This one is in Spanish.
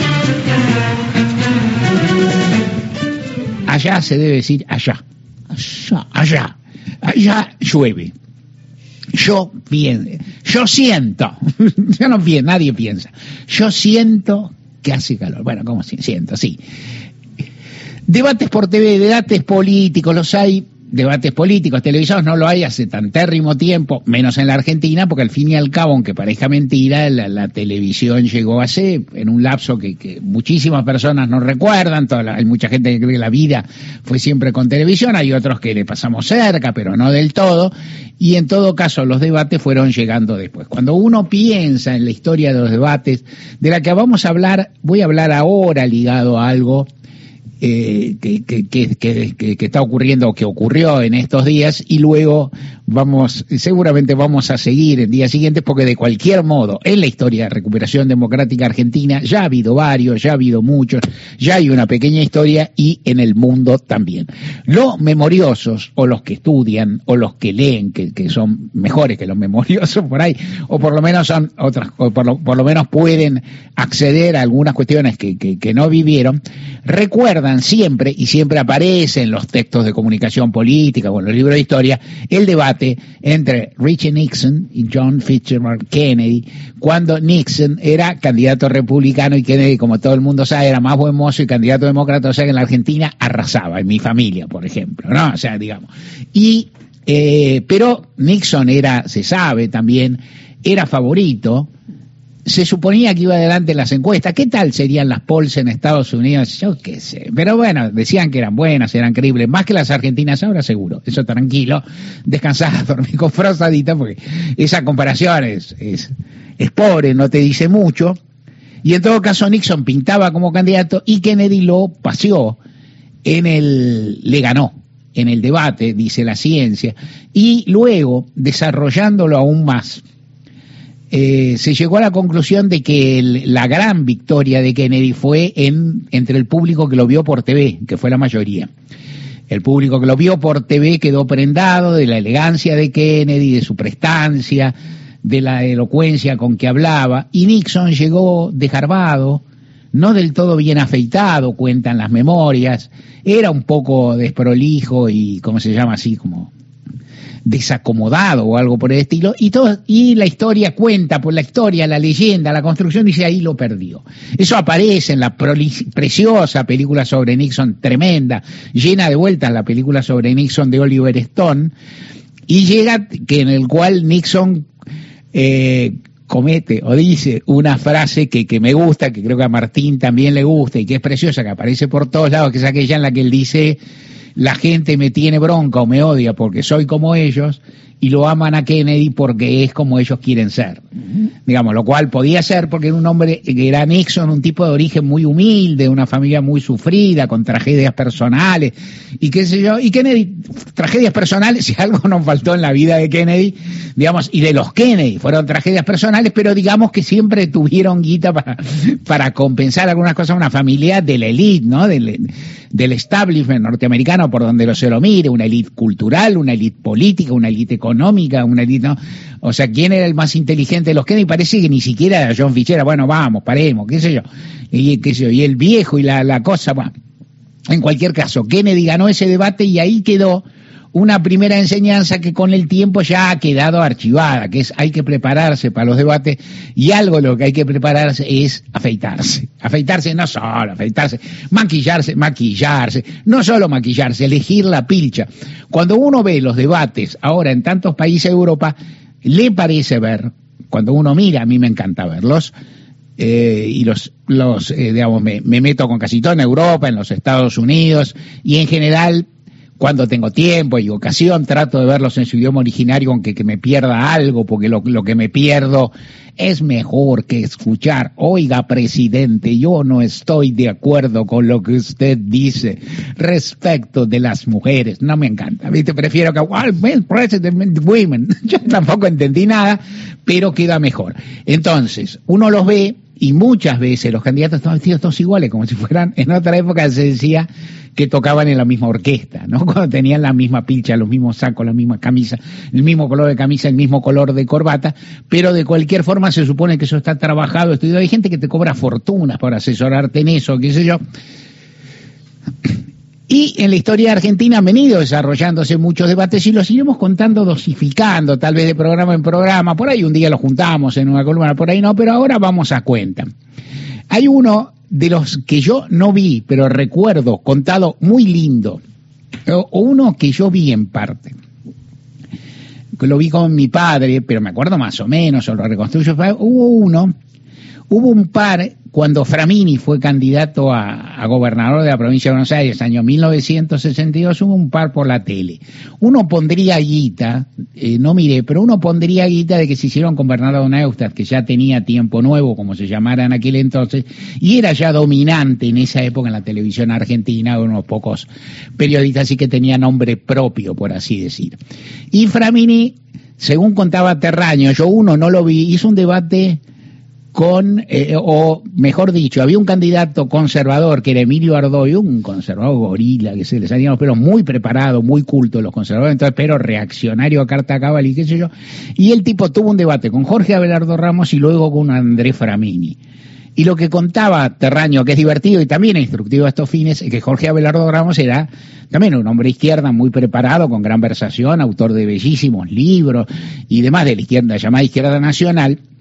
Allá se debe decir allá. Allá. Allá. Allá llueve. Yo pienso, yo siento, yo no pienso, nadie piensa. Yo siento que hace calor. Bueno, ¿cómo si- siento? Sí. Debates por TV, debates políticos, los hay, debates políticos, televisados no lo hay hace tantérrimo tiempo, menos en la Argentina, porque al fin y al cabo, aunque parezca mentira, la, televisión llegó hace, en un lapso que, que muchísimas personas no recuerdan, toda la- hay mucha gente que cree que la vida fue siempre con televisión, hay otros que le pasamos cerca, pero no del todo, y en todo caso los debates fueron llegando después. Cuando uno piensa en la historia de los debates, de la que vamos a hablar, voy a hablar ahora ligado a algo eh, que, está ocurriendo o que ocurrió en estos días y luego vamos, seguramente vamos a seguir en días siguientes porque de cualquier modo en la historia de recuperación democrática argentina ya ha habido varios, ya ha habido muchos, ya hay una pequeña historia y en el mundo también. Los memoriosos o los que estudian o los que leen, que, son mejores que los memoriosos por ahí, o por lo menos son otras, o por lo, por lo menos pueden acceder a algunas cuestiones que, que no vivieron, recuerdan siempre, y siempre aparece en los textos de comunicación política o en los libros de historia, el debate entre Richard Nixon y John Fitzgerald Kennedy, cuando Nixon era candidato republicano y Kennedy, como todo el mundo sabe, era más buen mozo y candidato demócrata, o sea que en la Argentina arrasaba, en mi familia, por ejemplo, ¿no? O sea, digamos. Y, eh, pero Nixon era, se sabe también, era favorito, se suponía que iba adelante en las encuestas. ¿Qué tal serían las polls en Estados Unidos? Yo qué sé. Pero bueno, decían que eran buenas, eran creíbles. Más que las argentinas ahora, seguro. Eso tranquilo. Descansar, dormir con frostadita, porque esa comparación es, es, es pobre, no te dice mucho. Y en todo caso, Nixon pintaba como candidato y Kennedy lo paseó en el, le ganó en el debate, dice la ciencia, y luego, desarrollándolo aún más, eh, se llegó a la conclusión de que la gran victoria de Kennedy fue en, entre el público que lo vio por TV, que fue la mayoría. El público que lo vio por TV quedó prendado de la elegancia de Kennedy, de su prestancia, de la elocuencia con que hablaba, y Nixon llegó desgarbado, no del todo bien afeitado, cuentan las memorias, era un poco desprolijo y, ¿cómo se llama así? Como desacomodado o algo por el estilo, y, todo, y la historia cuenta, por la historia, la leyenda, la construcción, dice ahí lo perdió. Eso aparece en la preciosa película sobre Nixon, tremenda, llena de vueltas la película sobre Nixon de Oliver Stone, y llega que en el cual Nixon eh, comete o dice una frase que, que me gusta, que creo que a Martín también le gusta y que es preciosa, que aparece por todos lados, que es aquella en la que él dice, la gente me tiene bronca o me odia porque soy como ellos y lo aman a Kennedy porque es como ellos quieren ser. Digamos, lo cual podía ser porque era un hombre que era Nixon, un tipo de origen muy humilde, una familia muy sufrida, con tragedias personales y qué sé yo. Y Kennedy, tragedias personales, si algo nos faltó en la vida de Kennedy, digamos, y de los Kennedy, fueron tragedias personales, pero digamos que siempre tuvieron guita para, para compensar algunas cosas, una familia de la elite, ¿no? Del, del establishment norteamericano, por donde lo se lo mire, una elite cultural, una elite política, una elite económica, una elite, ¿no? O sea, ¿quién era el más inteligente de los Kennedy? Parece que ni siquiera era John Fitzgerald, bueno, vamos, paremos, qué sé yo. Y, qué sé yo, y el viejo y la, la cosa, bueno. En cualquier caso, Kennedy ganó ese debate y ahí quedó una primera enseñanza que con el tiempo ya ha quedado archivada, que es hay que prepararse para los debates y algo lo que hay que prepararse es afeitarse. Afeitarse no solo, afeitarse, maquillarse, maquillarse, no solo maquillarse, elegir la pilcha. Cuando uno ve los debates ahora en tantos países de Europa, le parece ver, cuando uno mira, a mí me encanta verlos, eh, y los, los eh, digamos, me, me meto con casi todo en Europa, en los Estados Unidos, y en general cuando tengo tiempo y ocasión, trato de verlos en su idioma originario, aunque que me pierda algo, porque lo, lo que me pierdo es mejor que escuchar, oiga, presidente, yo no estoy de acuerdo con lo que usted dice respecto de las mujeres. No me encanta, ¿viste? Prefiero que, well, president, women. Yo tampoco entendí nada, pero queda mejor. Entonces, uno los ve y muchas veces los candidatos estaban vestidos todos iguales, como si fueran, en otra época se decía que tocaban en la misma orquesta, ¿no? Cuando tenían la misma pilcha, los mismos sacos, la misma camisa, el mismo color de camisa, el mismo color de corbata, pero de cualquier forma se supone que eso está trabajado, estudiado. Hay gente que te cobra fortunas por asesorarte en eso, qué sé yo. Y en la historia argentina han venido desarrollándose muchos debates y los iremos contando dosificando, tal vez de programa en programa. Por ahí un día los juntamos en una columna, por ahí no, pero ahora vamos a cuenta. Hay uno de los que yo no vi, pero recuerdo, contado muy lindo, o uno que yo vi en parte, lo vi con mi padre, pero me acuerdo más o menos, o lo reconstruyo, hubo uno, hubo un par cuando Framini fue candidato a, gobernador de la provincia de Buenos Aires, año 1962, hubo un par por la tele. Uno pondría guita, eh, no miré, pero uno pondría guita de que se hicieron con Bernardo Neustadt, que ya tenía tiempo nuevo, como se llamara en aquel entonces, y era ya dominante en esa época en la televisión argentina, unos pocos periodistas, así que tenía nombre propio, por así decir. Y Framini, según contaba Terraño, yo uno no lo vi, hizo un debate con, eh, o mejor dicho, había un candidato conservador que era Emilio Ardoy, un conservador gorila, que se les salían los pelos, muy preparado, muy culto los conservadores, entonces, pero reaccionario a carta cabal y qué sé yo, y el tipo tuvo un debate con Jorge Abelardo Ramos y luego con Andrés Framini. Y lo que contaba Terraño, que es divertido y también instructivo a estos fines, es que Jorge Abelardo Ramos era también un hombre izquierda muy preparado, con gran versación, autor de bellísimos libros y demás de la izquierda llamada Izquierda Nacional,